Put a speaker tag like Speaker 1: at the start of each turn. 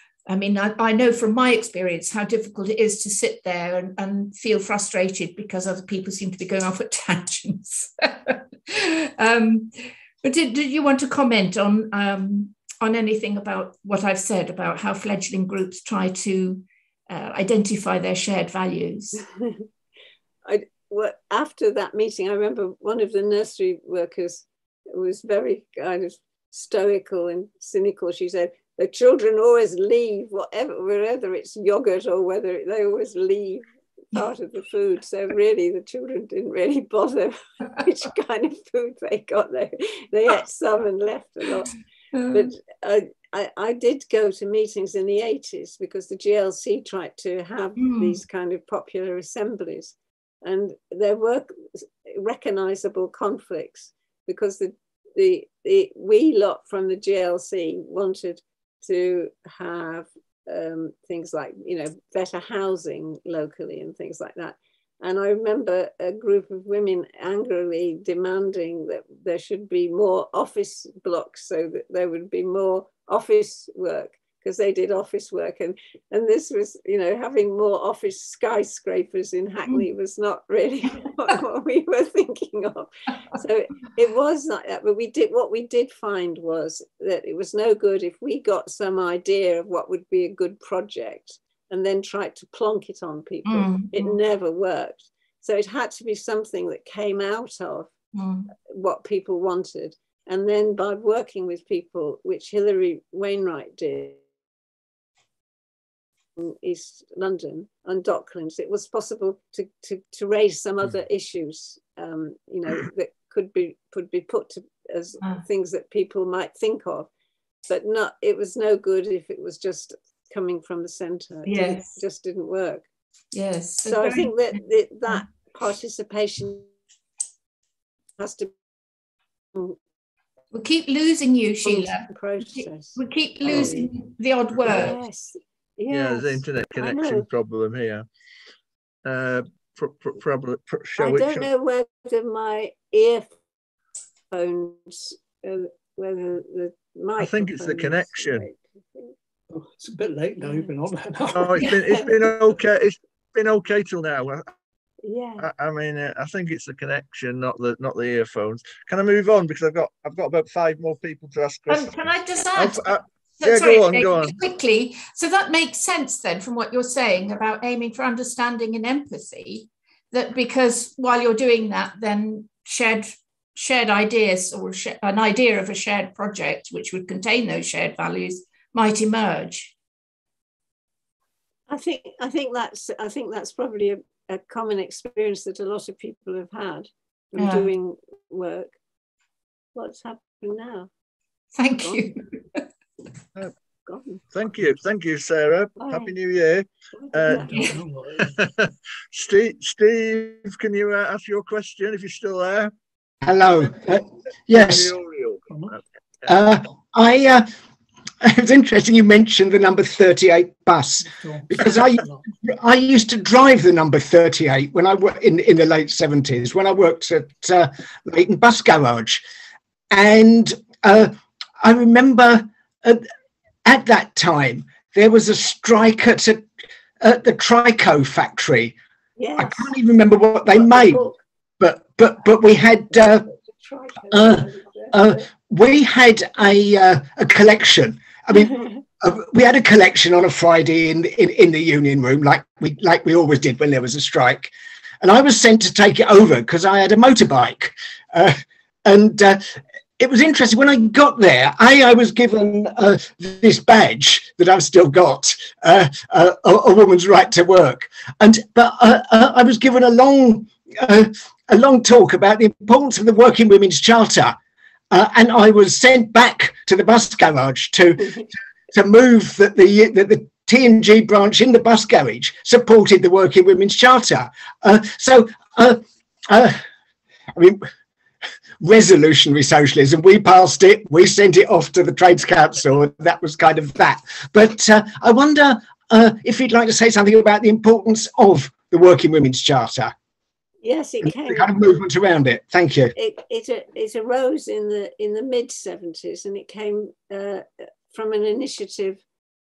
Speaker 1: I mean, I, I know from my experience how difficult it is to sit there and, and feel frustrated because other people seem to be going off at tangents. um, but did, did you want to comment on um, on anything about what I've said about how fledgling groups try to uh, identify their shared values?
Speaker 2: I, well, after that meeting, I remember one of the nursery workers was very kind of stoical and cynical. She said, the children always leave whatever, whether it's yogurt or whether they always leave part of the food. So really the children didn't really bother which kind of food they got. They, they ate some and left a lot. But I, I, I did go to meetings in the 80s because the GLC tried to have
Speaker 1: Mm.
Speaker 2: these kind of popular assemblies. And there were recognizable conflicts because the, the, the we lot from the GLC wanted to have um, things like, you know, better housing locally and things like that. And I remember a group of women angrily demanding that there should be more office blocks so that there would be more office work because they did office work and and this was you know having more office skyscrapers in hackney was not really what, what we were thinking of. So it was like that but we did what we did find was that it was no good if we got some idea of what would be a good project and then tried to plonk it on people.
Speaker 1: Mm,
Speaker 2: it
Speaker 1: mm,
Speaker 2: never worked. So it had to be something that came out of
Speaker 1: mm.
Speaker 2: what people wanted. And then by working with people, which Hilary Wainwright did in East London and Docklands, it was possible to, to, to raise some other issues, um, you know, that could be could be put to as
Speaker 1: Ah.
Speaker 2: things that people might think of, but not. It was no good if it was just coming from the centre. It
Speaker 1: Yes.
Speaker 2: just didn't work.
Speaker 1: Yes.
Speaker 2: So I think that that, that participation has to
Speaker 1: we keep losing you, Sheila.
Speaker 2: process.
Speaker 1: We keep losing the odd word.
Speaker 2: Yes.
Speaker 3: Yeah, there's an internet connection problem here. Uh, pro- pro- probably, pro- shall
Speaker 2: I
Speaker 3: we?
Speaker 2: don't
Speaker 3: shall-
Speaker 2: know whether my earphones, uh, whether the
Speaker 3: I think it's the connection.
Speaker 2: right.
Speaker 4: Oh, it's a bit late now. You've been on there now.
Speaker 3: Oh, it's been it's been okay. It's been okay till now. I,
Speaker 2: Yeah.
Speaker 3: I, I mean, uh, I think it's the connection, not the not the earphones. Can I move on because I've got I've got about five more people to ask
Speaker 1: Um, can I just
Speaker 3: I'll-
Speaker 1: add?
Speaker 3: I-
Speaker 1: So-
Speaker 3: yeah,
Speaker 1: sorry,
Speaker 3: go on, go on.
Speaker 1: Quickly, so that makes sense then from what you're saying about aiming for understanding and empathy. That because while you're doing that, then shared shared ideas or sh- an idea of a shared project which would contain those shared values might emerge.
Speaker 2: I think I think that's I think that's probably a, a common experience that a lot of people have had from
Speaker 1: Yeah.
Speaker 2: doing work. What's happening now?
Speaker 1: Thank you.
Speaker 2: Gone.
Speaker 3: Thank you, thank you, Sarah.
Speaker 2: Bye.
Speaker 3: Happy New Year. Uh, Steve, Steve, can you uh, ask your question if you're still there?
Speaker 5: Hello. Uh, yes. Uh, I. Uh, it's interesting you mentioned the number 38 bus because I I used to drive the number 38 when I worked in, in the late 70s when I worked at uh, Leyton Bus Garage. And uh, I remember at, at that time there was a strike at, a, at the Trico factory. I can't even remember what they
Speaker 2: the
Speaker 5: made,
Speaker 2: book.
Speaker 5: but but but we had uh, Uh, uh, we had a uh, a collection. I mean, uh, we had a collection on a Friday in, in in the union room, like we like we always did when there was a strike. And I was sent to take it over because I had a motorbike, uh, and uh, it was interesting when I got there. I was given uh, this badge that I've still got, uh, uh, a, a woman's right to work, and but uh, uh, I was given a long. Uh, a long talk about the importance of the Working Women's Charter, and I was sent back to the bus garage to to move that the that the T&G branch in the bus garage supported the Working Women's Charter. So, I mean, resolutionary socialism. We passed it. We sent it off to the Trades Council. That was kind of that. But uh, I wonder uh, if you'd like to say something about the importance of the Working Women's Charter
Speaker 2: Yes, it came.
Speaker 5: the kind of movement around it. Thank you.
Speaker 2: it it it arose in the in the mid 70s and it came uh, from an initiative